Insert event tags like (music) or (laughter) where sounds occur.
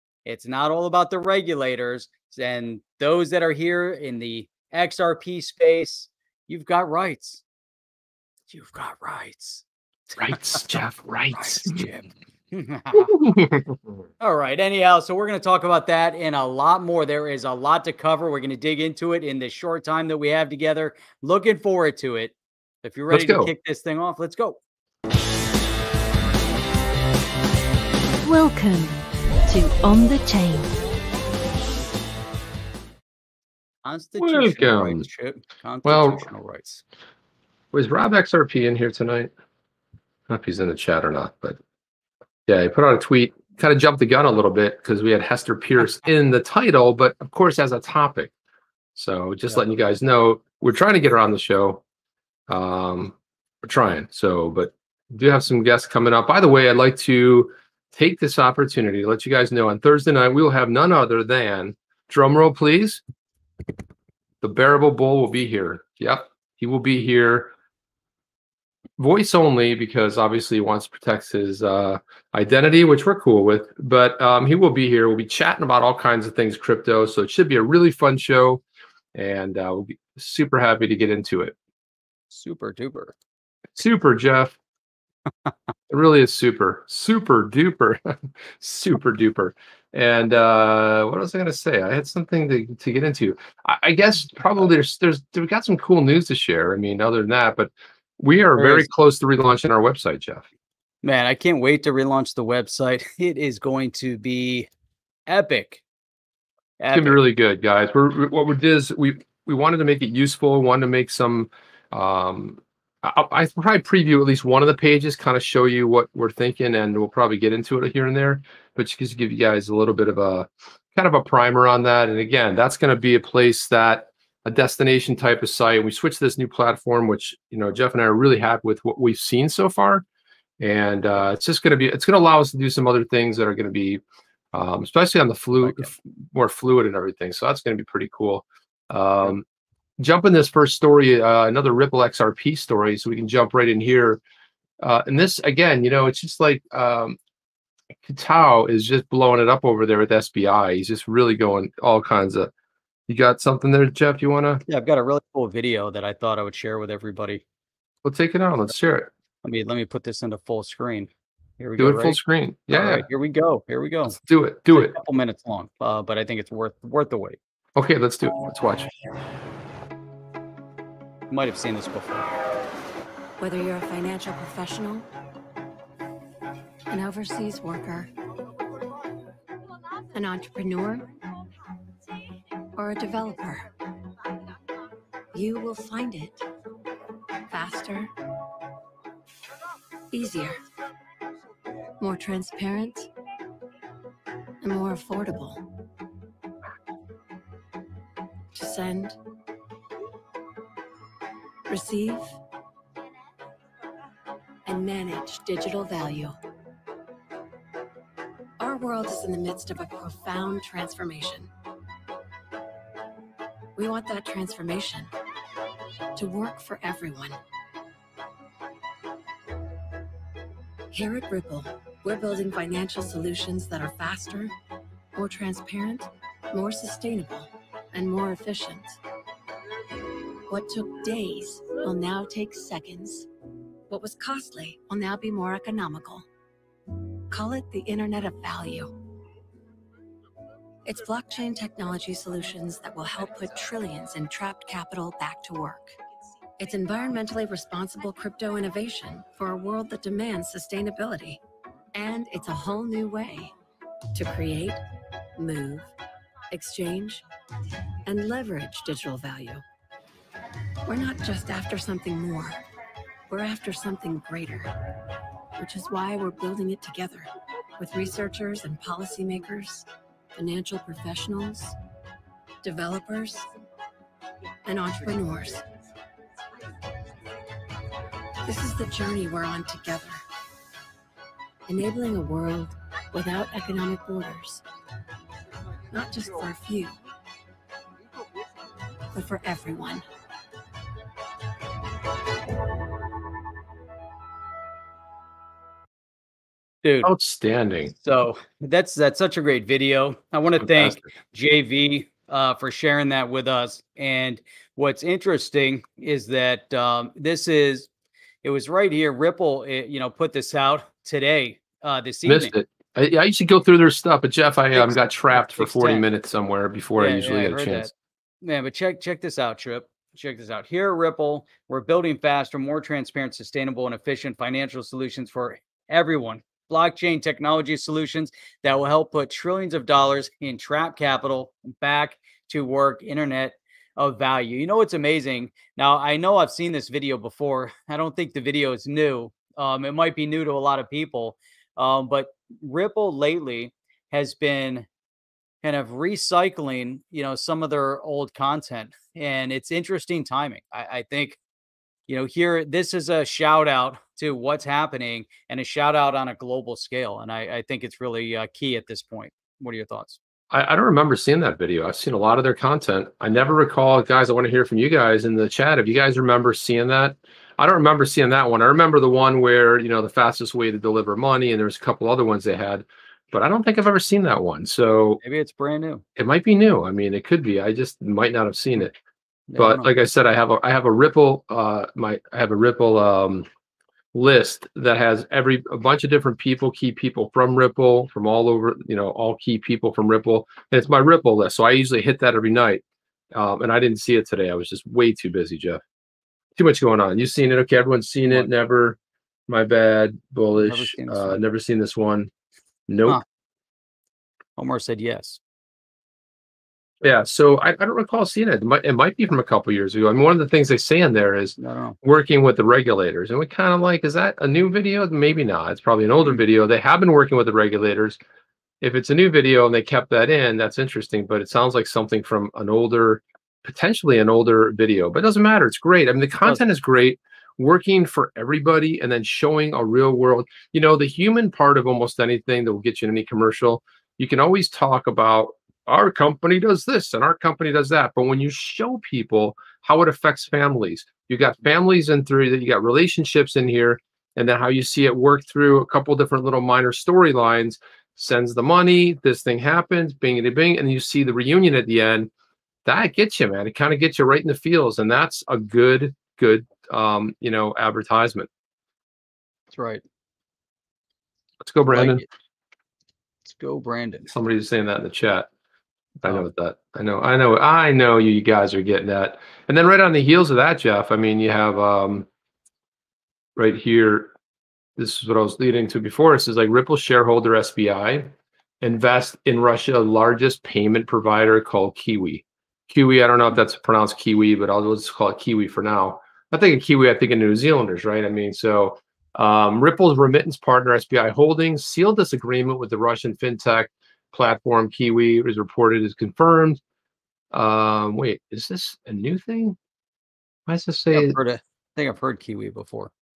It's not all about the regulators and those that are here in the XRP space. You've got rights. You've got rights. Rights, Jeff. Rights. Jim. (laughs) All right. Anyhow, so we're going to talk about that and a lot more. There is a lot to cover. We're going to dig into it in the short time that we have together. Looking forward to it. If you're ready to kick this thing off, let's go. Welcome to On the Chain. Constitutional Welcome. rights. Chip. Well- Constitutional rights. Was Rob XRP in here tonight? I don't know if he's in the chat or not, but yeah, he put out a tweet, kind of jumped the gun a little bit because we had Hester Peirce (laughs) in the title, but of course as a topic. So just Yeah. letting you guys know, we're trying to get her on the show. Um, we're trying. So, but do have some guests coming up. By the way, I'd like to take this opportunity to let you guys know on Thursday night we will have none other than drum roll, please. The Bearable Bull will be here. Yep, he will be here voice only because obviously he wants to protect his uh, identity, which we're cool with. But um, he will be here. We'll be chatting about all kinds of things crypto. So it should be a really fun show, and uh, we'll be super happy to get into it. Super duper. Super, Jeff. (laughs) it really is super, super duper, (laughs) super duper. And uh, what was I going to say? I had something to, to get into. I, I guess probably there's there's we've got some cool news to share. I mean, other than that, but we are very close to relaunching our website, Jeff. Man, I can't wait to relaunch the website. (laughs) It is going to be epic. It's gonna be really good, guys. We're we- what we did is we we wanted to make it useful. Wanted to make some. Um, I, I probably preview at least one of the pages, kind of show you what we're thinking, and we'll probably get into it here and there. But just to give you guys a little bit of a kind of a primer on that. And again, that's going to be a place that a destination type of site. We switched to this new platform, which you know Jeff and I are really happy with what we've seen so far. And uh, it's just going to be it's going to allow us to do some other things that are going to be, um, especially on the flu, f- more fluid and everything. So that's going to be pretty cool. Um, jump in this first story, uh, another Ripple XRP story, so we can jump right in here. Uh, and this again, you know, it's just like um, Kitao is just blowing it up over there with SBI. He's just really going all kinds of. You got something there, Jeff? You want to? Yeah, I've got a really cool video that I thought I would share with everybody. We'll take it on. Let's share it. Let me let me put this into full screen. Here we go. Do go. it full right? screen. Yeah, All yeah. right, here we go. Here we go. Let's do it. Do It's it. A couple minutes long, uh, but I think it's worth worth the wait. Okay, let's do it. Let's watch. You might have seen this before. Whether you're a financial professional, an overseas worker, an entrepreneur, or a developer, you will find it faster, easier, more transparent, and more affordable to send, receive, and manage digital value. Our world is in the midst of a profound transformation. We want that transformation to work for everyone. Here at Ripple, we're building financial solutions that are faster, more transparent, more sustainable, and more efficient. What took days will now take seconds. What was costly will now be more economical. Call it the Internet of Value. It's blockchain technology solutions that will help put trillions in trapped capital back to work. It's environmentally responsible crypto innovation for a world that demands sustainability. And it's a whole new way to create, move, exchange, and leverage digital value. We're not just after something more, we're after something greater, which is why we're building it together with researchers and policymakers, financial professionals, developers, and entrepreneurs. This is the journey we're on together, enabling a world without economic borders. Not just for a few, but for everyone. Dude, Outstanding. so that's that's such a great video. I want to thank JV uh, for sharing that with us. And what's interesting is that um, this is, it was right here. Ripple, eh, you know, put this out today, uh, this evening. Missed it. I, I used to go through their stuff, but Jeff, I um, got trapped for 40 6:10. minutes somewhere before I usually yeah, get a chance. Man, but check check this out, Trip. Check this out. Here at Ripple, we're building faster, more transparent, sustainable, and efficient financial solutions for everyone. Blockchain technology solutions that will help put trillions of dollars in trap capital back to work, internet of value. You know it's amazing? Now, I know I've seen this video before. I don't think the video is new. Um, it might be new to a lot of people, um, but Ripple lately has been kind of recycling, you know, some of their old content, and it's interesting timing. I, I think, you know, here this is a shout out to what's happening and a shout out on a global scale, and I, I think it's really uh, key at this point. What are your thoughts? I, I don't remember seeing that video. I've seen a lot of their content. I never recall, guys. I want to hear from you guys in the chat. If you guys remember seeing that, I don't remember seeing that one. I remember the one where you know the fastest way to deliver money, and there's a couple other ones they had, but I don't think I've ever seen that one. So Maybe it's brand new. it might be new. I mean, it could be. I just might not have seen it. Never but like I said, I have a I have a Ripple uh my I have a Ripple um list that has every a bunch of different people, key people from Ripple, from all over, you know, all key people from Ripple. And it's my Ripple list. So I usually hit that every night. Um, and I didn't see it today. I was just way too busy, Jeff. Too much going on. You've seen it. Okay, everyone's seen it. Never. My bad. Bullish. seen uh never seen this one. Nope. Huh. Omar said yes. Yeah. So I, I don't recall seeing it. It might, it might be from a couple years ago. I mean, one of the things they say in there is don't working with the regulators. And we kind of like, is that a new video? Maybe not. It's probably an older video. They have been working with the regulators. If it's a new video and they kept that in, that's interesting. But it sounds like something from an older, potentially an older video. But it doesn't matter. It's great. I mean, the content is great. Working for everybody and then showing a real world. You know, the human part of almost anything that will get you in any commercial, you can always talk about our company does this and our company does that. But when you show people how it affects families, you got families in through that, you got relationships in here, and then how you see it work through a couple different little minor storylines. Sends the money, this thing happens, bing bing, and you see the reunion at the end. That gets you, man. It kind of gets you right in the feels, and that's a good, good, um, you know, advertisement. That's right. Let's go, Brandon. it. Let's go, Brandon. Somebody's saying that in the chat. I know what that. I know. I know. I know you guys are getting that. And then right on the heels of that, Jeff. I mean, you have um right here. This is what I was leading to before. This is like Ripple shareholder SBI invest in Russia largest payment provider called Qiwi. Kiwi. I don't know if that's pronounced Kiwi, but I'll just call it Kiwi for now. I think of Kiwi. I think of New Zealanders, right? I mean, so um, Ripple's remittance partner SBI Holdings sealed this agreement with the Russian fintech platform Qiwi is reported as confirmed. Um, wait, is this a new thing? Why does this say? I've heard it. I think I've heard Kiwi before.